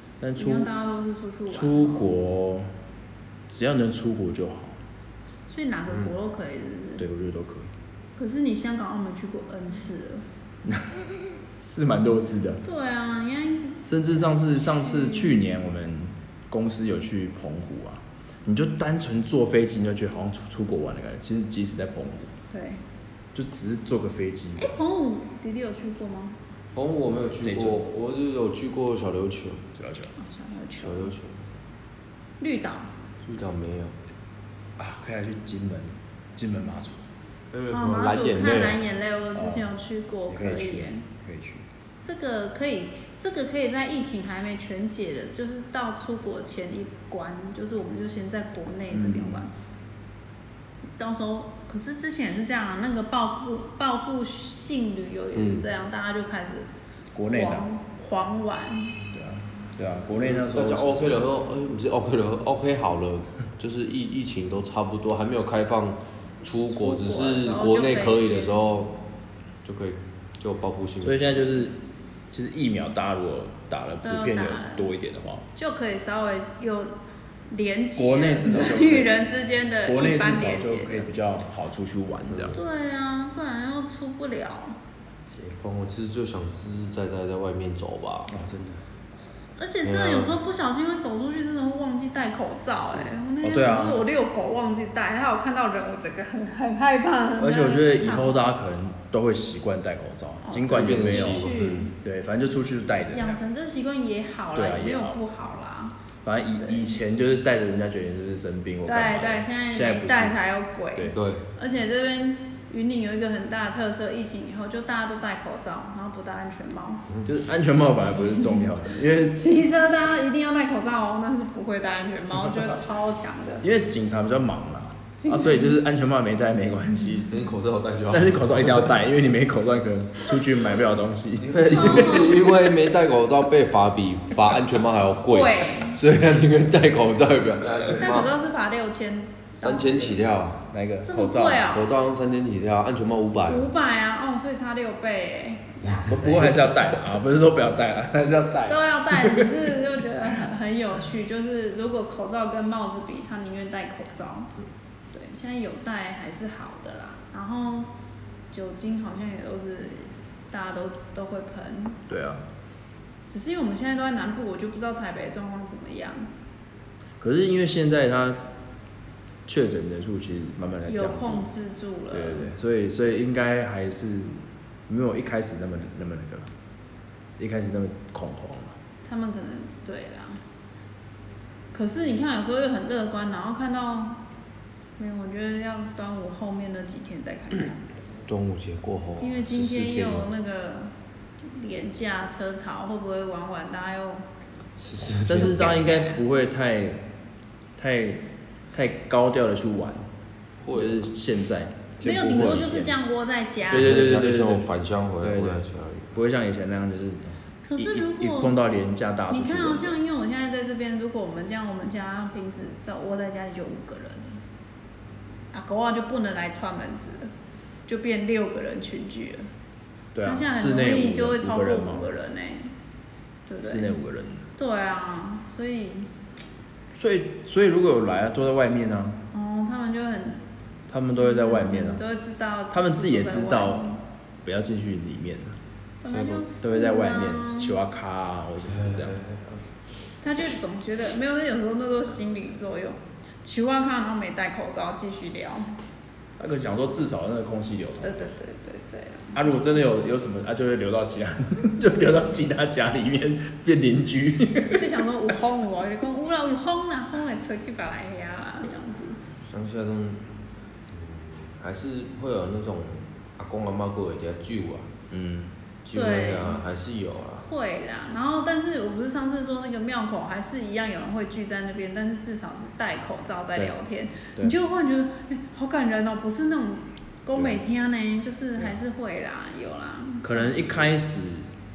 但一出样啊大家都是出去玩，出，国只要能出国就好，所以哪个国都可以，是不是？。对我觉得都可以，可是你香港、澳门去过 N 次了。是蛮多次的。对啊，你看，甚至上次上次去年我们公司有去澎湖啊，你就单纯坐飞机你就觉得好像出出国玩的感觉，其实即使在澎湖，对。就只是坐个飞机这哎样，，澎湖弟弟有去过吗？澎哦湖我没有哪去一过，种我是有去过小琉球，就要去哦，想要去小琉球绿岛。绿岛没有，啊，可以来去金门，金门马祖那边有啊，马祖看蓝眼泪，我哦之前有去过，也可可以以去耶。，可以去。这个可以，这个可以在疫情还没全解的，就是到出国前一关，就是我们就先在国内这边玩。嗯到时候，可是之前也是这样啊，那个报复报复性旅游也是这样，大家就开始嗯国内的啊狂狂玩，对啊，对啊，国内那时大候家就是 OK 了后，哎、不是 OK 了，OK 好了， 就是疫疫情都差不多，还没有开放出出国国，只的时是候国就内可以可以去的时候就可以就报复性。所以现在就是，其实疫苗大家如果打了都要普遍的打了多一点的话，就可以稍微有连接国内至少就可以与人之间的国内一至般少连就接可以的。比较好出去玩这样。对啊，不然又出不了。解封，我其实就想自自在在在外面走吧。啊，真的。而且啊真的有时候不小心会走出去，真的会忘记戴口罩、哎，我那天哦对啊就是我遛狗忘记戴，还有看到人，我整个很很害怕。很而且我觉得以后大家可能都会习惯戴口罩，尽管有没有嗯变成习，惯哦去对，反正就出去就戴着。养成这习惯也好对啊啦，也没有也好不好啦。反正以以前就是戴着，人家觉得你是不是生病或对干嘛的对，现现在在没不戴是。才有鬼对。对，而且这边云顶有一个很大的特色，疫情以后就大家都戴口罩，然后不戴安全帽。就是安全帽反而不是 重要的，因为骑车大家一定要戴口罩哦，但是不会戴安全 帽，我觉得超强的。因为警察比较忙啦，警察 啊，所以就是安全帽没戴没关系， 你口罩有戴就好。但是口罩一定要戴，因为你没口罩你可能出去买不了东西。因为是 因为没戴口罩被罚比罚安全帽还要贵，贵所以你跟戴口罩也不要戴安戴全口帽，罩是罚六千，哦三千起跳啊，哪一个这么口罩？贵啊口罩用三千起跳，安全帽五百，五百啊，哦，所以差六倍哎。不不过还是要戴 啊，不是说不要戴啊， 还是要戴。都要戴，只是就觉得很很有趣。就是如果口罩跟帽子比，他宁愿戴口罩。对，现在有戴还是好的啦。然后酒精好像也都是大家都都会喷，对啊，只是因为我们现在都在南部，我就不知道台北的状况怎么样，可是因为现在它确诊人数其实慢慢在有降低，控制住了。对对对，所以所以应该还是没有一开始那么那么那个，一开始那么恐慌啊了。他们可能对啦。可是你看，有时候又很乐观，然后看到没有，我觉得要端午后面那几天再看看。嗯端午节过后啊，因为今14天天又了有那个价、车潮会不会晚晚大家又是是，但是大家应该不会太太太高调的去玩，或就者是现在没有不顶会多就是这样窝在家。对对对对对对像像我返乡回来对对回来家里，不会像以前那样就是可一是如一一果碰到廉价大家你出去看，好像玩，因为我现在在这边，如果我们这样，我们家平时在窝在家里就五个人，啊，狗啊就不能来串门子了，就变六个人群聚了。对啊乡，下室很容内易五就会个超五过个人五嘛个，人呢、欸对不室内对？五个人，对啊，所以所以所以如果有来啊，都在外面啊，哦，他们就很他们都会在外面啊，嗯都会知道，他们自己也知道住不要进去里面啊，在外面，本来就是啊都会在外嗯面求啊卡啊或者什么这样，他就总觉得没有，那有时候那都是心理作用。奇怪，看啊然后没戴口罩，继续聊。那个讲说至少那个空气流通。对对对对对 啊。啊，如果真的有有什么，啊，就会流到其他， 就流到其他家里面变邻居。就想说有风无，就讲有啦有风啦，风会吹去别人遐啦，这样子。乡下这种，嗯还是会有那种阿公阿妈过来家聚啊，嗯，聚会啊，还是有啊。会啦，然后但是我不是上次说那个庙口还是一样有人会聚在那边，但是至少是戴口罩在聊天，对你就会觉得哎、好感人哦，不是那种公美天啊呢，就是还是会啦，有啦，可能一开始